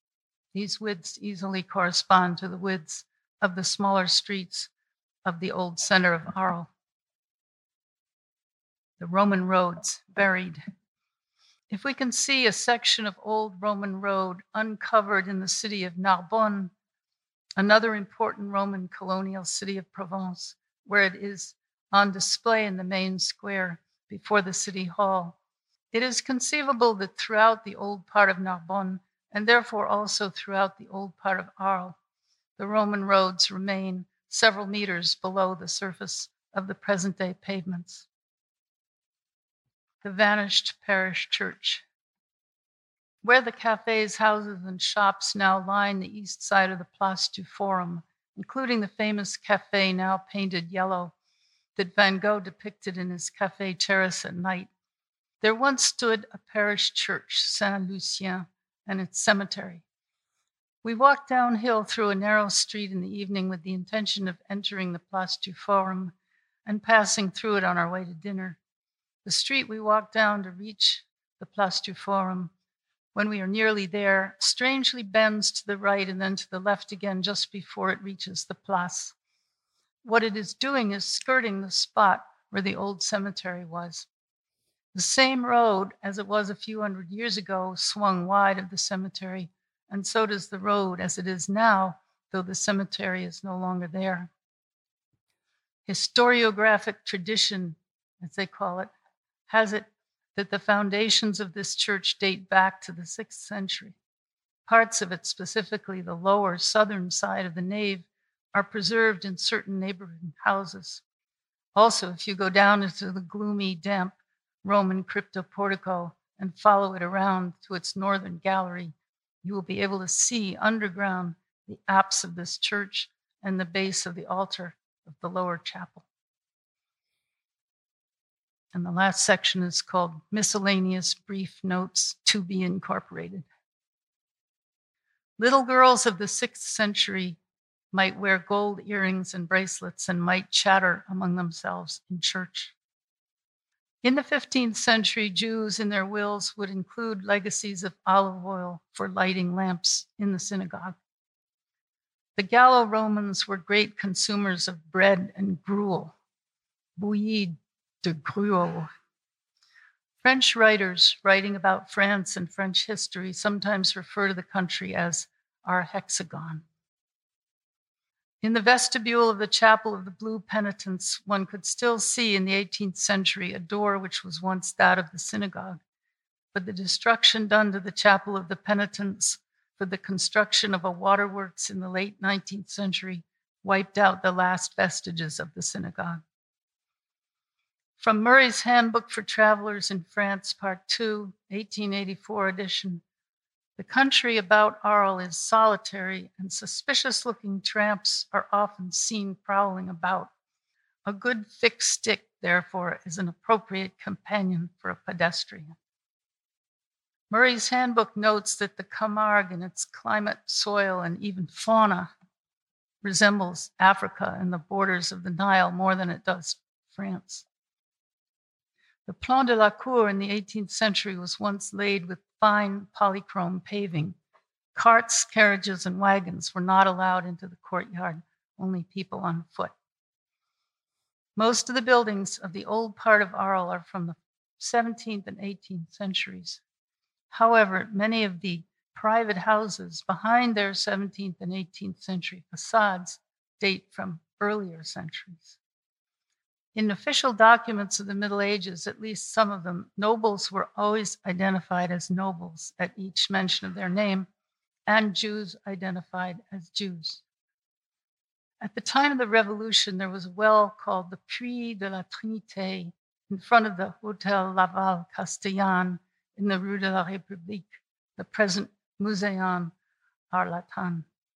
These widths easily correspond to the widths of the smaller streets of the old center of Arles. The Roman roads buried if we can see a section of old Roman road uncovered in the city of Narbonne, another important Roman colonial city of Provence, where it is on display in the main square before the city hall, it is conceivable that throughout the old part of Narbonne, and therefore also throughout the old part of Arles, the Roman roads remain several meters below the surface of the present day pavements the vanished parish church. Where the cafes, houses, and shops now line the east side of the Place du Forum, including the famous cafe now painted yellow that Van Gogh depicted in his Cafe Terrace at night, there once stood a parish church, Saint Lucien, and its cemetery. We walked downhill through a narrow street in the evening with the intention of entering the Place du Forum and passing through it on our way to dinner. The street we walked down to reach the Place du Forum, when we are nearly there, strangely bends to the right and then to the left again just before it reaches the Place. What it is doing is skirting the spot where the old cemetery was. The same road as it was a few hundred years ago swung wide of the cemetery, and so does the road as it is now, though the cemetery is no longer there. Historiographic tradition, as they call it, has it that the foundations of this church date back to the sixth century. Parts of it, specifically the lower southern side of the nave, are preserved in certain neighboring houses. Also, if you go down into the gloomy, damp Roman crypto portico and follow it around to its northern gallery, you will be able to see underground the apse of this church and the base of the altar of the lower chapel. And the last section is called Miscellaneous Brief Notes to be Incorporated. Little girls of the sixth century might wear gold earrings and bracelets and might chatter among themselves in church. In the 15th century, Jews in their wills would include legacies of olive oil for lighting lamps in the synagogue. The Gallo Romans were great consumers of bread and gruel, bouillie de Gruau. French writers writing about France and French history sometimes refer to the country as our hexagon. In the vestibule of the Chapel of the Blue Penitents, one could still see in the 18th century a door which was once that of the synagogue. But the destruction done to the Chapel of the Penitents for the construction of a waterworks in the late 19th century wiped out the last vestiges of the synagogue. From Murray's Handbook for Travelers in France, Part 2, 1884 edition. The country about Arles is solitary, and suspicious looking tramps are often seen prowling about. A good thick stick, therefore, is an appropriate companion for a pedestrian. Murray's Handbook notes that the Camargue in its climate, soil, and even fauna resembles Africa and the borders of the Nile more than it does France. The Plan de la Cour in the 18th century was once laid with fine polychrome paving. Carts, carriages, and wagons were not allowed into the courtyard, only people on foot. Most of the buildings of the old part of Arles are from the 17th and 18th centuries. However, many of the private houses behind their 17th and 18th century facades date from earlier centuries. In official documents of the Middle Ages, at least some of them, nobles were always identified as nobles at each mention of their name, and Jews identified as Jews. At the time of the Revolution, there was a well called the Puits de la Trinité in front of the Hotel Laval Castellane in the Rue de la République, the present Museon Arlaten.